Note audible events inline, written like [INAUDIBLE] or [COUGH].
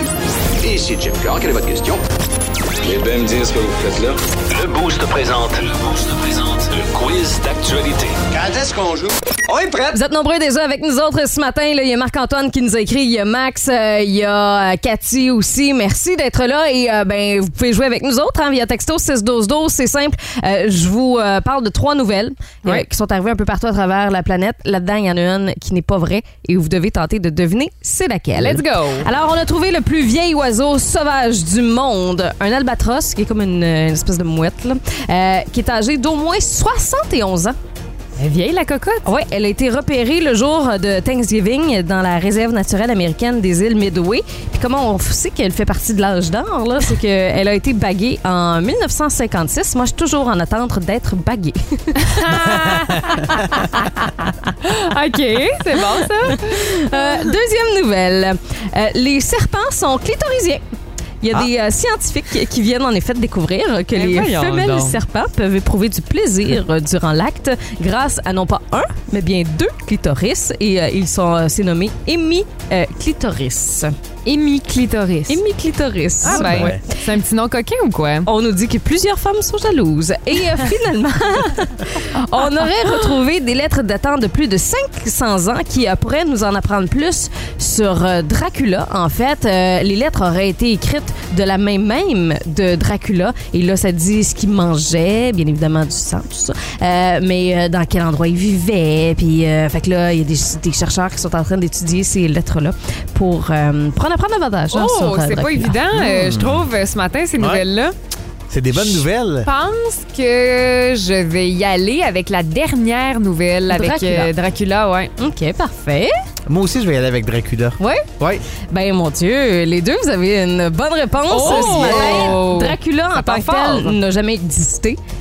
Ici Jim Carr, quelle est votre question? Eh bien, me dire ce que vous faites là. Le Boost présente. Le Boost présente. Le quiz d'actualité. Quand est-ce qu'on joue? On est prêt! Vous êtes nombreux déjà avec nous autres ce matin. là. Il y a Marc-Antoine qui nous a écrit, il y a Max, euh, il y a euh, Cathy aussi. Merci d'être là et euh, ben vous pouvez jouer avec nous autres hein, via texto 61212. C'est simple. Euh, je vous euh, parle de trois nouvelles euh, Ouais. qui sont arrivées un peu partout à travers la planète. Là-dedans, il y en a une qui n'est pas vraie et vous devez tenter de deviner c'est laquelle. Let's go. Alors, on a trouvé le plus vieil oiseau sauvage du monde, un albatros qui est comme une, une espèce de mouette, là, euh, qui est âgé d'au moins 71 ans. vieille, la cocotte? Oui, elle a été repérée le jour de Thanksgiving dans la réserve naturelle américaine des îles Midway. Puis comment on sait qu'elle fait partie de l'âge d'or, là? C'est qu'elle a été baguée en 1956. Moi, je suis toujours en attente d'être baguée. [LAUGHS] OK, c'est bon, ça. Euh, deuxième nouvelle. Euh, les serpents sont clitorisiens. Il y a Ah. des euh, scientifiques qui viennent en effet de découvrir que Mais les Eh voyons femelles donc. serpents peuvent éprouver du plaisir euh, durant l'acte grâce à non pas un, mais bien deux clitoris et euh, ils sont euh, c'est nommé euh, hémiclitoris. Hémiclitoris. Hémiclitoris. Ah ben, c'est un petit nom coquin ou quoi? On nous dit que plusieurs femmes sont jalouses. Et [LAUGHS] euh, finalement, on aurait retrouvé des lettres datant de plus de 500 ans qui euh, pourraient nous en apprendre plus sur euh, Dracula. En fait, euh, les lettres auraient été écrites de la main même de Dracula. Et là, ça dit ce qu'il mangeait, bien évidemment du sang, tout ça. Euh, mais euh, dans quel endroit il vivait. Puis, euh, fait que là, il y a des, des chercheurs qui sont en train d'étudier ces lettres-là pour euh, prendre va prendre avantage. hein, Oh, sur, euh, c'est pas Dracula. évident, euh, Hmm. je trouve, euh, ce matin, ces nouvelles-là. C'est des bonnes Je nouvelles. pense que je vais y aller avec la dernière nouvelle, avec Dracula. euh, Dracula, ouais. OK, parfait. Moi aussi, je vais y aller avec Dracula. Oui? Oui. Ben, mon Dieu, les deux, vous avez une bonne réponse Oh! ce matin. Dracula, Ça en tant part fort. que tel, n'a jamais existé.